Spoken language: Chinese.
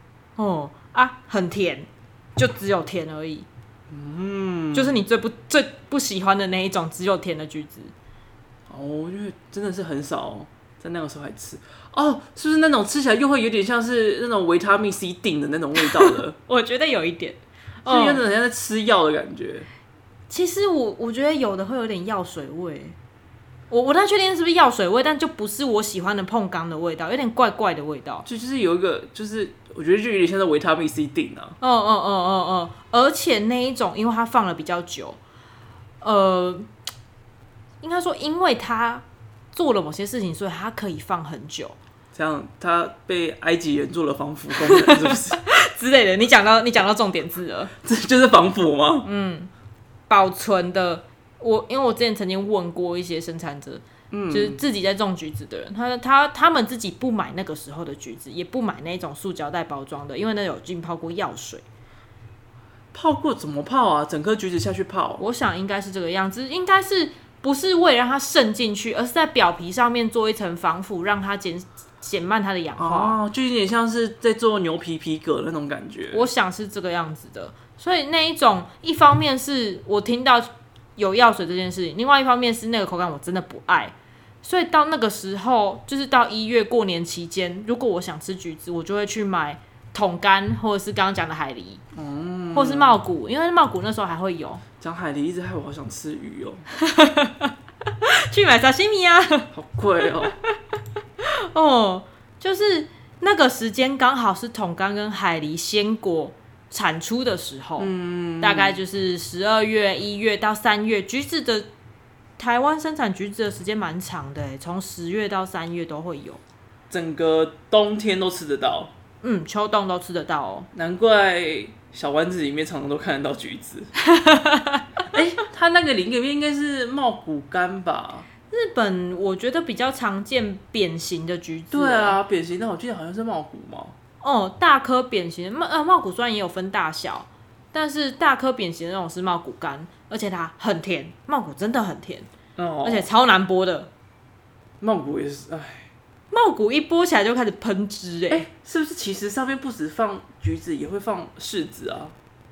哦、啊，很甜，就只有甜而已。嗯，就是你最不最不喜欢的那一种，只有甜的橘子。哦，因为真的是很少在那个时候还吃。哦，是不是那种吃起来又会有点像是那种维他命 C 定的那种味道的？我觉得有一点，就有嗯，点像在吃药的感觉。其实我我觉得有的会有点药水味，我我不太确定是不是药水味，但就不是我喜欢的碰缸的味道，有点怪怪的味道。就就是有一个，就是我觉得就有点像是维他命 C 定啊。哦哦哦哦哦，而且那一种因为它放了比较久，呃，应该说因为它做了某些事情，所以它可以放很久这样，它被埃及人做了防腐功能，是不是？ 之类的。你讲到你讲到重点字了。这就是防腐吗？保存的，我因为我之前曾经问过一些生产者，就是自己在种橘子的人，他他他们自己不买那个时候的橘子，也不买那种塑胶袋包装的，因为那有浸泡过药水。泡过怎么泡啊？整颗橘子下去泡，我想应该是这个样子，应该是不是为了让它渗进去，而是在表皮上面做一层防腐，让它减减慢它的氧化。哦，就有点像是在做牛皮皮革那种感觉。我想是这个样子的。所以那一种，一方面是我听到有药水这件事情，另外一方面是那个口感我真的不爱。所以到那个时候，就是到一月过年期间，如果我想吃橘子，我就会去买桶干，或者是刚刚讲的海梨，或是茂谷，因为茂谷那时候还会有讲海狸一直害我好想吃鱼哦，去买沙西米啊。好贵哦。哦，就是那个时间刚好是桶干跟海狸鲜果产出的时候，嗯，大概就是十二月、一月到三月，橘子的台湾生产橘子的时间蛮长的欸，从十月到三月都会有，整个冬天都吃得到，嗯，秋冬都吃得到哦。难怪小丸子里面常常都看得到橘 子。哎、它那个里面应该是茂谷柑吧？日本我觉得比较常见扁形的橘子，欸对，啊，扁形的我记得好像是茂谷嘛。哦，大颗扁形茂呃茂谷虽然也有分大小，但是大颗扁形的那种是茂谷柑，而且它很甜，茂谷真的很甜，哦，而且超难剥的。茂谷也是，哎，茂谷一剥起来就开始喷汁、欸，哎、是不是其实上面不止放橘子，也会放柿子啊？